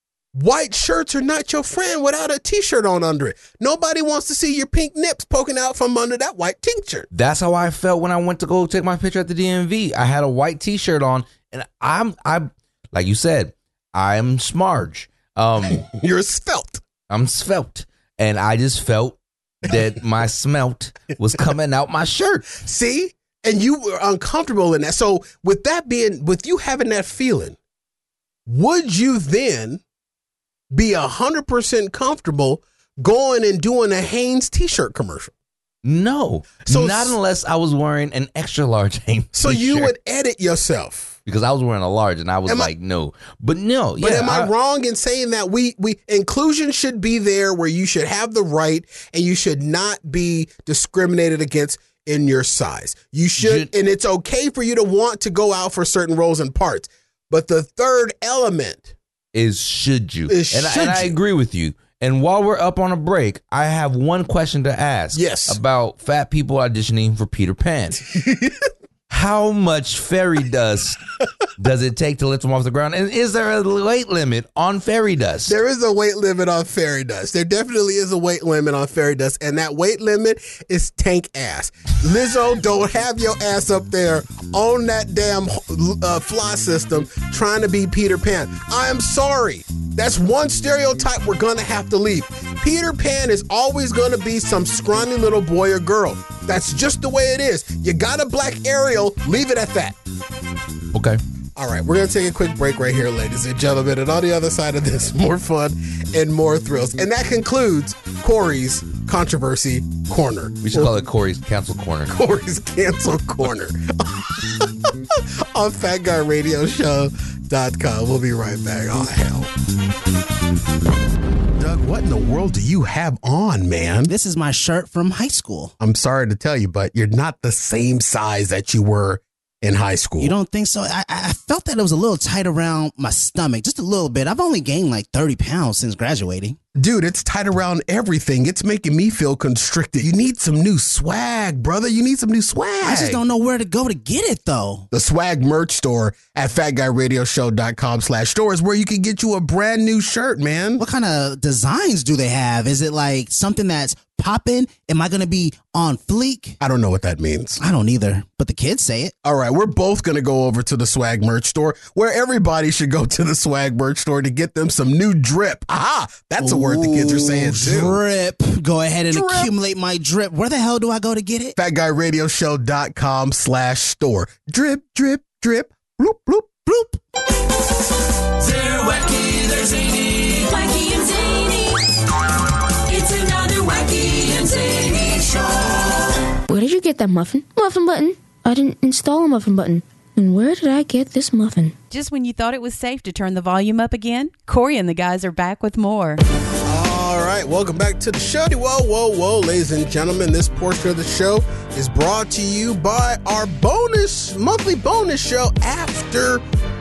White shirts are not your friend without a t-shirt on under it. Nobody wants to see your pink nips poking out from under that white t-shirt. That's how I felt when I went to go take my picture at the DMV. I had a white T-shirt on, and I'm I'm like you said, I'm smarge. Um, You're svelte. I'm svelte, and I just felt that my smelt was coming out my shirt. See? And you were uncomfortable in that. So with that being with you having that feeling, would you then be a hundred percent comfortable going and doing a Hanes t-shirt commercial? No, So- not unless I was wearing an extra large Hanes So you t-shirt. would edit yourself. Because I was wearing a large, and I was Am I- like, no, but no, But yeah, am I, wrong in saying that we we inclusion should be there where you should have the right and you should not be discriminated against in your size. You should Should- and it's okay for you to want to go out for certain roles and parts. But the third element is should you? Is and, I, should and I agree with you. And while we're up on a break, I have one question to ask. Yes. About fat people auditioning for Peter Pan. How much fairy dust does it take to lift them off the ground? And is there a weight limit on fairy dust? There is a weight limit on fairy dust. There definitely is a weight limit on fairy dust, and that weight limit is tank ass. Lizzo, don't have your ass up there on that damn uh, fly system trying to be Peter Pan. I am sorry. That's one stereotype we're gonna have to leave. Peter Pan is always gonna be some scrawny little boy or girl. That's just the way it is. You got a black Ariel, leave it at that. Okay. All right, we're going to take a quick break right here, ladies and gentlemen. And on the other side of this, more fun and more thrills. And that concludes Corey's Controversy Corner. We should call it Corey's Cancel Corner. Corey's Cancel Corner on FatGuyRadioShow.com. We'll be right back. Oh, hell. Doug, what in the world do you have on, man? This is my shirt from high school. I'm sorry to tell you, but you're not the same size that you were in high school. You don't think so? I, I felt that it was a little tight around my stomach, just a little bit. I've only gained like 30 pounds since graduating. Dude, it's tight around everything. It's making me feel constricted. You need some new swag, brother. You need some new swag. I just don't know where to go to get it though. The swag merch store at fatguyradioshow.com slash store is where you can get you a brand new shirt, man. What kind of designs do they have? Is it like something that's popping? Am I going to be on fleek? I don't know what that means. I don't either, but the kids say it. All right, we're both going to go over to the swag merch store where everybody should go to the swag merch store to get them some new drip. Aha, that's a word the kids are saying too. Drip. Go ahead and Drip. accumulate my drip. Where the hell do I go to get it? Fatguyradioshow.com slash store. Drip, drip, drip, bloop, bloop, bloop. They're wacky, they're zany. Wacky and zany. It's another wacky and zany show. Where did you get that muffin? Muffin button. I didn't install a muffin button. And where did I get this muffin? Just when you thought it was safe to turn the volume up again, Corey and the guys are back with more. All right, welcome back to the show. Whoa, whoa, whoa, ladies and gentlemen. This portion of the show is brought to you by our bonus monthly bonus show after